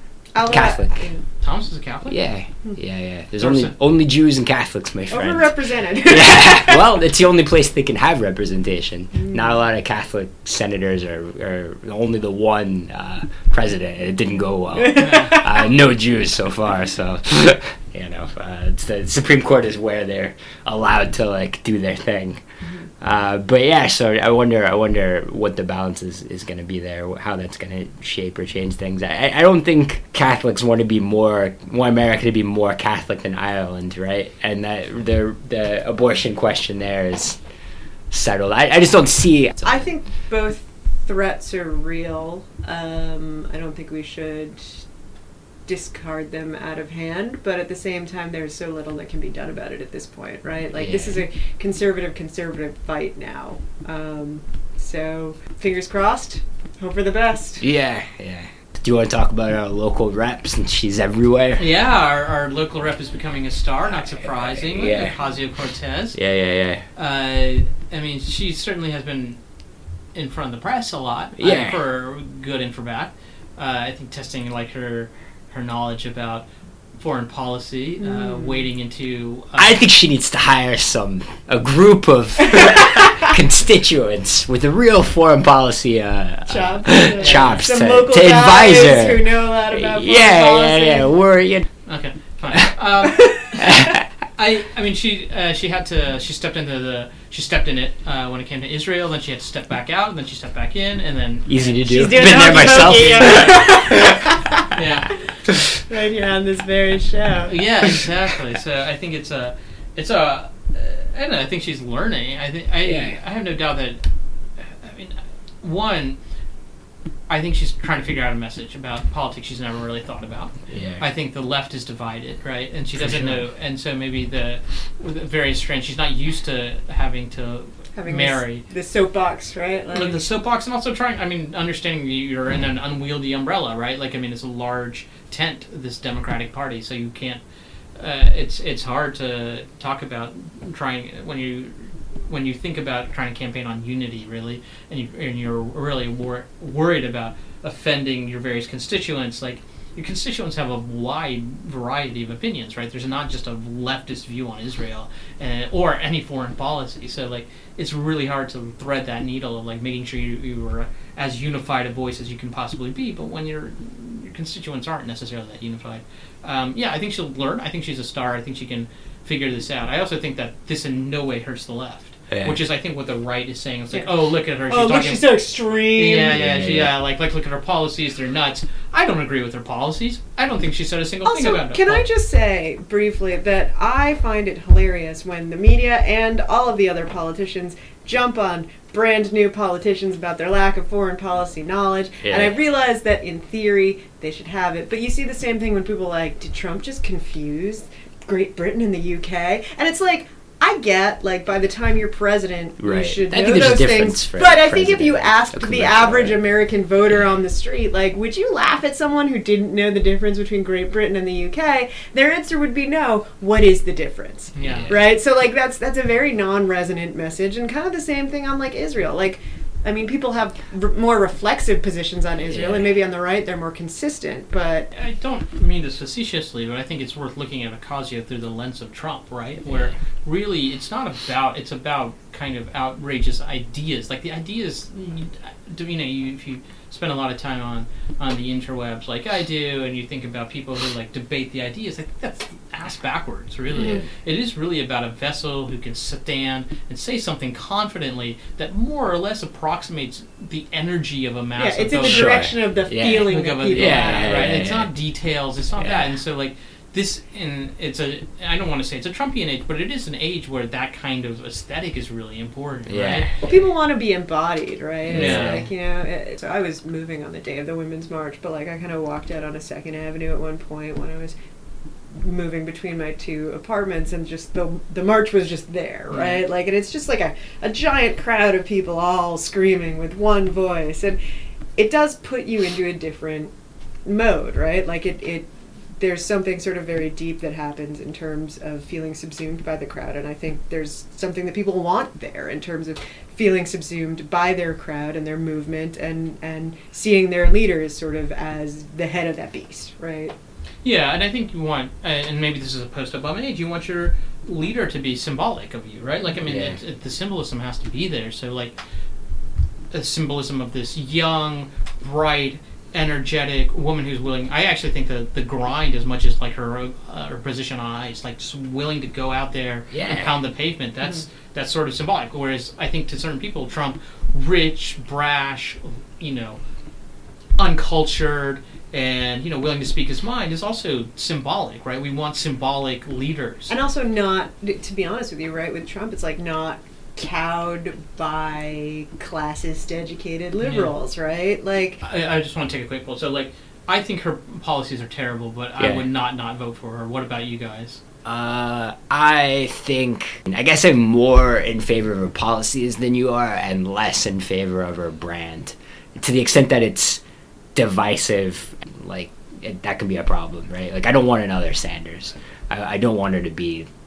I'll, uh, Catholic. Thomas is a Catholic. Yeah, yeah, yeah. There's only only Jews and Catholics, my friend. overrepresented yeah. Well, it's the only place they can have representation. Mm. Not a lot of Catholic senators or, or only the one uh, president. It didn't go well. uh, no Jews so far, so you know, uh, it's the Supreme Court is where they're allowed to like do their thing. Uh, but yeah, so I wonder, I wonder what the balance is, is going to be there, how that's going to shape or change things. I, I don't think Catholics want to be more, want America to be more Catholic than Ireland, right? And that the the abortion question there is settled. I, I just don't see. i think both threats are real um, i don't think we should discard them out of hand but at the same time there's so little that can be done about it at this point right like this is a conservative conservative fight now um, so fingers crossed hope for the best Yeah, yeah. Do you want to talk about our local rep since she's everywhere? Yeah, our, our local rep is becoming a star. Not surprising. Yeah. Ocasio Cortez. Yeah, yeah, yeah. Uh, I mean, she certainly has been in front of the press a lot. uh, Yeah. for good and for bad. Uh, I think testing like her her knowledge about foreign policy, uh, Mm. wading into. Uh, I think she needs to hire some a group of constituents with a real foreign policy uh, chops, uh, chops to, local to advise her. who know a lot about yeah, foreign yeah, policy. yeah. We're you Okay, fine. Um, I I mean she uh, she had to she stepped into the she stepped in it uh, when it came to Israel. Then she had to step back out, and then she stepped back in, and then easy to do. She's doing Been the there myself. hokey pokey, yeah. right here on this very show. yeah, exactly. So I think it's a, it's a, uh, I don't know. I think she's learning. I think I, Yeah. I have no doubt that. I mean, one, I think she's trying to figure out a message about politics she's never really thought about. Yeah. I think the left is divided, right? And she For doesn't sure. know, and so maybe the, with the various strands, she's not used to having to Having marry. this, the soapbox, right? Like, Like the soapbox, and also trying. I mean, understanding you- you're in an unwieldy umbrella, right? Like, I mean, it's a large tent. This Democratic Party, so you can't. Uh, it's it's hard to talk about trying when you when you think about trying to campaign on unity, really, and you and you're really wor- worried about offending your various constituents, like. Your constituents have a wide variety of opinions, right? There's not just a leftist view on Israel uh, or any foreign policy. So, like, it's really hard to thread that needle of like making sure you, you are as unified a voice as you can possibly be. But when your your constituents aren't necessarily that unified, um, yeah, I think she'll learn. I think she's a star. I think she can figure this out. I also think that this in no way hurts the left. Yeah. which is I think what the right is saying. It's like, Yeah. oh, look at her. She's oh, look, talking. she's so extreme. yeah, yeah, Yeah, she, yeah. yeah, like, like, look at her policies. They're nuts. I don't agree with her policies. I don't think she said a single thing about it. can I just say briefly that I find it hilarious when the media and all of the other politicians jump on brand new politicians about their lack of foreign policy knowledge. And I realize that in theory they should have it. But you see the same thing when people are like, did Trump just confuse Great Britain and the UK? And it's like, I get like by the time you're president, you should I know think there's a those things. But I think if you president, asked the average right. American voter on the street, like, would you laugh at someone who didn't know the difference between Great Britain and the UK? Their answer would be no. What is the difference? Yeah. Right? So like that's that's a very non-resonant message and kind of the same thing on like Israel. Like I mean, people have r- more reflexive positions on Israel, Yeah. and maybe on the right they're more consistent. But I don't mean this facetiously, but I think it's worth looking at Ocasio through the lens of Trump, right? Where really it's not about it's about kind of outrageous ideas. Like the ideas, you know, you, if you spend a lot of time on on the interwebs, like I do, and you think about people who like debate the ideas, I think that's ass backwards. Really, Mhm. it is really about a vessel who can stand and say something confidently that more or less approximates the energy of a mass. yeah, it's in the. Sure. direction of the Yeah. feeling of people Yeah, have. right? yeah, it's yeah. not details. It's not that. And so like this, and it's a. I don't want to say it's a Trumpian age, but it is an age where that kind of aesthetic is really important. Yeah. Right? Well, people want to be embodied, right? It's Yeah. like, you know, it, so I was moving on the day of the Women's March, but like I kind of walked out on a Second Avenue at one point when I was moving between my two apartments and just the the march was just there Mm. right like and it's just like a, a giant crowd of people all screaming with one voice and it does put you into a different mode right like it, it there's something sort of very deep that happens in terms of feeling subsumed by the crowd and i think there's something that people want there in terms of feeling subsumed by their crowd and their movement and and seeing their leaders sort of as the head of that beast right Yeah, and I think you want, and maybe this is a post-Obama age. You want your leader to be symbolic of you, right? Like, I mean, Yeah. it, it, the symbolism has to be there. So, like, the symbolism of this young, bright, energetic woman who's willing. I actually think the the grind, as much as like her uh, her position on ice, like just willing to go out there Yeah. and pound the pavement. That's that's sort of symbolic. Whereas I think to certain people, Trump, rich, brash, you know, uncultured and you know willing to speak his mind is also symbolic right we want symbolic leaders and also not to be honest with you right with trump it's like not cowed by classist educated liberals right like I, I just want to take a quick poll so like i think her policies are terrible but i would not not vote for her what about you guys Uh, I think I guess I'm more in favor of her policies than you are, and less in favor of her brand. To the extent that it's divisive, like it, that can be a problem, right? Like I don't want another Sanders. I, I don't want her to be